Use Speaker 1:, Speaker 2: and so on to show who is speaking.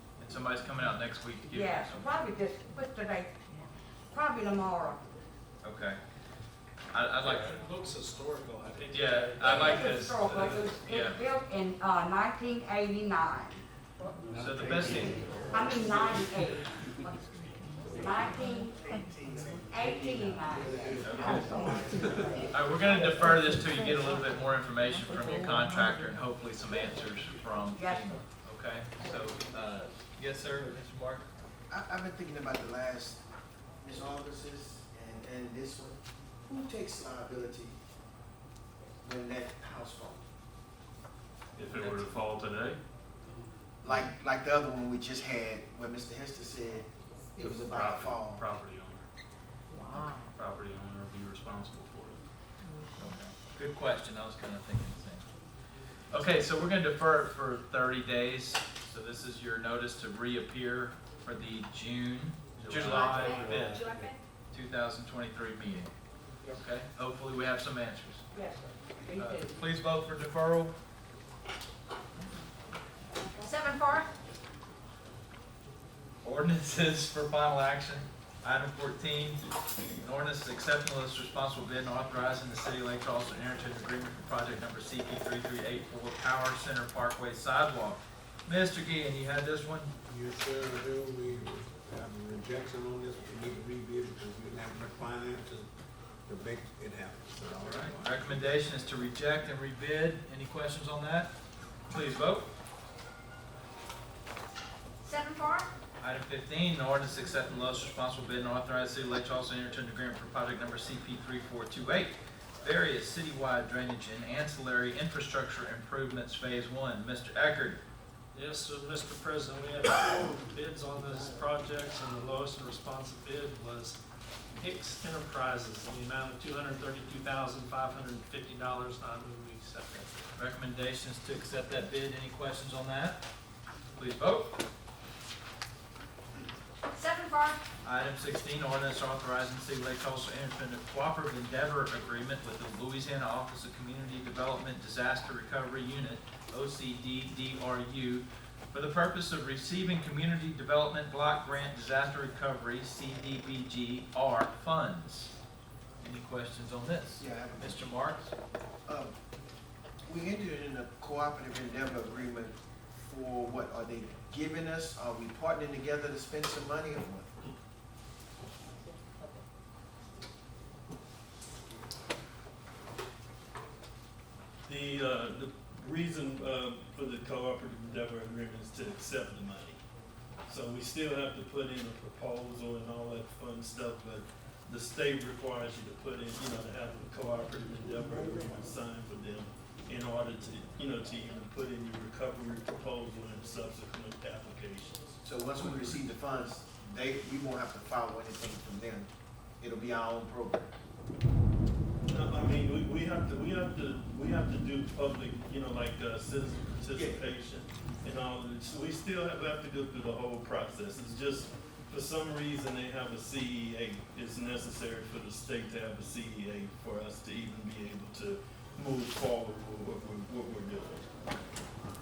Speaker 1: And somebody's coming out next week to give you
Speaker 2: Yeah, so
Speaker 1: some.
Speaker 2: probably just, what's today? Probably tomorrow.
Speaker 1: Okay. I, I'd like,
Speaker 3: It looks historical, I think.
Speaker 1: yeah, I like
Speaker 2: It's
Speaker 1: this. uh,
Speaker 2: historical. It was, it
Speaker 1: Yeah,
Speaker 2: was built in, uh, nineteen eighty-nine.
Speaker 1: so the best thing,
Speaker 2: I mean ninety-eight. Nineteen, eighteen-nine.
Speaker 1: okay. All right, uh, we're gonna defer this till you get a little bit more information from your contractor and hopefully some answers from
Speaker 2: Yes,
Speaker 1: FEMA. Okay, so, uh, yes, sir, Mr. Mark?
Speaker 4: I, I've been thinking about the last Ms. August's and, and this one. Who takes liability when that house falls?
Speaker 5: If it were to fall today,
Speaker 4: Like, like the other one we just had, where Mr. Hester said it was about to
Speaker 5: property,
Speaker 4: fall.
Speaker 5: property owner. Property owner would be responsible for it.
Speaker 1: Okay. Good question, I was kinda thinking the same. Okay, so we're gonna defer it for thirty days, so this is your notice to reappear for the June, July fifth, two thousand twenty-three meeting. Okay, hopefully we have some answers.
Speaker 2: yes, sir. Me
Speaker 1: Uh,
Speaker 2: too.
Speaker 1: Please vote for deferral.
Speaker 6: Seven four?
Speaker 1: Ordinances for final action. Item fourteen, an ordinance accepting list responsible bid and authorizing the city of Lake Charles to enter into an agreement for project number CP three three eight four Power Center Parkway Sidewalk. Mr. Gideon, you had this one?
Speaker 7: Yes, sir, Bill, we have a rejection on this, we need to review it because we didn't have enough finance to, to make it happen, so.
Speaker 1: All right. Recommendation is to reject and rebid. Any questions on that? Please vote.
Speaker 6: Seven four?
Speaker 1: Item fifteen, an ordinance accepting lowest responsible bid and authorizing city of Lake Charles to enter into an agreement for project number CP three four two eight, various citywide drainage and ancillary infrastructure improvements, phase one. Mr. Eckert,
Speaker 3: Yes, so Mr. President, we had four bids on this project, and the lowest responsive bid was Hicks Enterprises in the amount of two hundred thirty-two thousand, five hundred and fifty dollars. I move we accept that.
Speaker 1: recommendations to accept that bid. Any questions on that? Please vote.
Speaker 6: Seven four?
Speaker 1: Item sixteen, ordinance authorizing the city of Lake Charles to enter into a cooperative endeavor agreement with the Louisiana Office of Community Development Disaster Recovery Unit, OCDDRU, for the purpose of receiving Community Development Block Grant Disaster Recovery, CDBGR funds. Any questions on this?
Speaker 4: Yeah, I have a
Speaker 1: Mr. Marks?
Speaker 4: Um, We entered in a cooperative endeavor agreement for what, are they giving us, are we partnering together to spend some money or what?
Speaker 8: The, uh, the reason, uh, for the cooperative endeavor agreement is to accept the money. So we still have to put in a proposal and all that fun stuff, but the state requires you to put in, you know, to have a cooperative endeavor agreement signed for them in order to, you know, to even put in your recovery proposal and subsequent applications.
Speaker 4: So once we receive the funds, they, we won't have to follow anything from them, it'll be our own program.
Speaker 8: No, I mean, we, we have to, we have to, we have to do public, you know, like, uh, citizen participation and all, of it. So we still have, have to go through the whole process, it's just, for some reason, they have a CEA, it's necessary for the state to have a CEA for us to even be able to move forward with what we're, what we're doing.